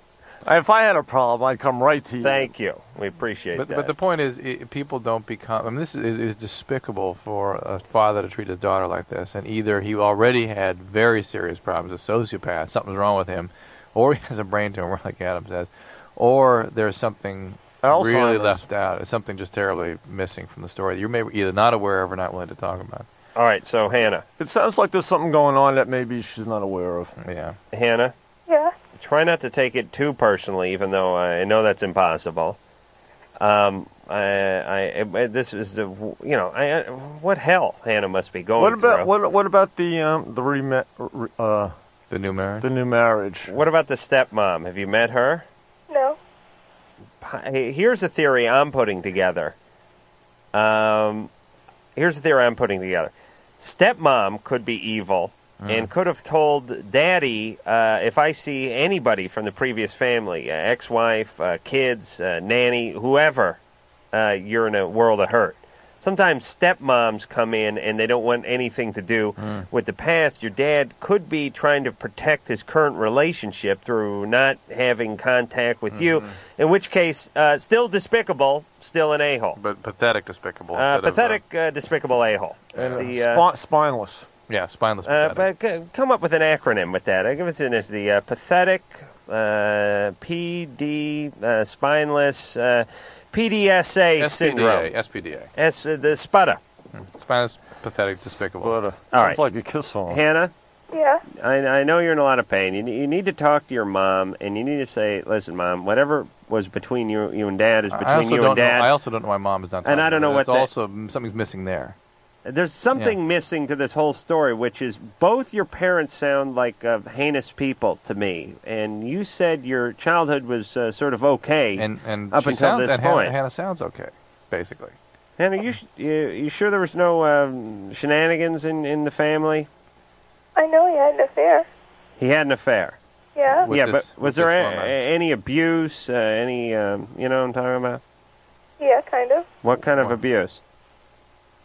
If I had a problem, I'd come right to you. Thank you. We appreciate But, that. but the point is, i people don't become. I mean, this is, is despicable for a father to treat his daughter like this. And either he already had very serious problems, a sociopath, something's wrong with him, or he has a brain tumor, like Adam says, or there's something really Alzheimer's. left out, something just terribly missing from the story that you may be either not aware of or not willing to talk about. All right, so Hannah. It sounds like there's something going on that maybe she's not aware of. Yeah. Hannah. Yeah. Try not to take it too personally, even though I know that's impossible. Um, I, I, I this is the, you know, I, what hell Hannah must be going What about through. what? What about the um, the rema- re- uh, the new marriage? The new marriage. What about the stepmom? Have you met her? No. Hey, Here's a theory I'm putting together. Um, here's a theory I'm putting together. Stepmom could be evil and could have told daddy uh, if I see anybody from the previous family, uh, ex wife, uh, kids, uh, nanny, whoever, uh, you're in a world of hurt. Sometimes stepmoms come in and they don't want anything to do Hmm. with the past. Your dad could be trying to protect his current relationship through not having contact with you, Hmm. in which case, uh, still despicable, still an a hole. But pathetic, despicable. Uh, instead of, pathetic, uh, despicable a hole. And The, uh, uh, spi- spineless. Yeah, spineless. uh, but c- come up with an acronym with that. I give it to this the uh, pathetic, uh, PD, uh, spineless, uh, PDSA syndrome. SPDA. SPDA. S- uh, the sputter. Spineless, pathetic, despicable. All right. like a kiss song. Hannah, Yeah. I, I know you're in a lot of pain. You, ne- you need to talk to your mom, and you need to say, "Listen, mom, whatever was between you, you and dad is I between also you don't and dad." know. I also don't know why mom is not. And I talking don't know about it. what It's also something's missing there. There's something missing to this whole story, which is both your parents sound like uh, heinous people to me, and you said your childhood was uh, sort of okay and, and up she until sounds, this and Hannah- point. Hannah, sounds okay, basically. Hannah, you, sh- you you sure there was no um, shenanigans in in the family? I know he had an affair. He had an affair. Yeah. yeah, this- but was with there this a- woman. a- any abuse? Uh, any um, you know what I'm talking about? Yeah, kind of. What kind of abuse?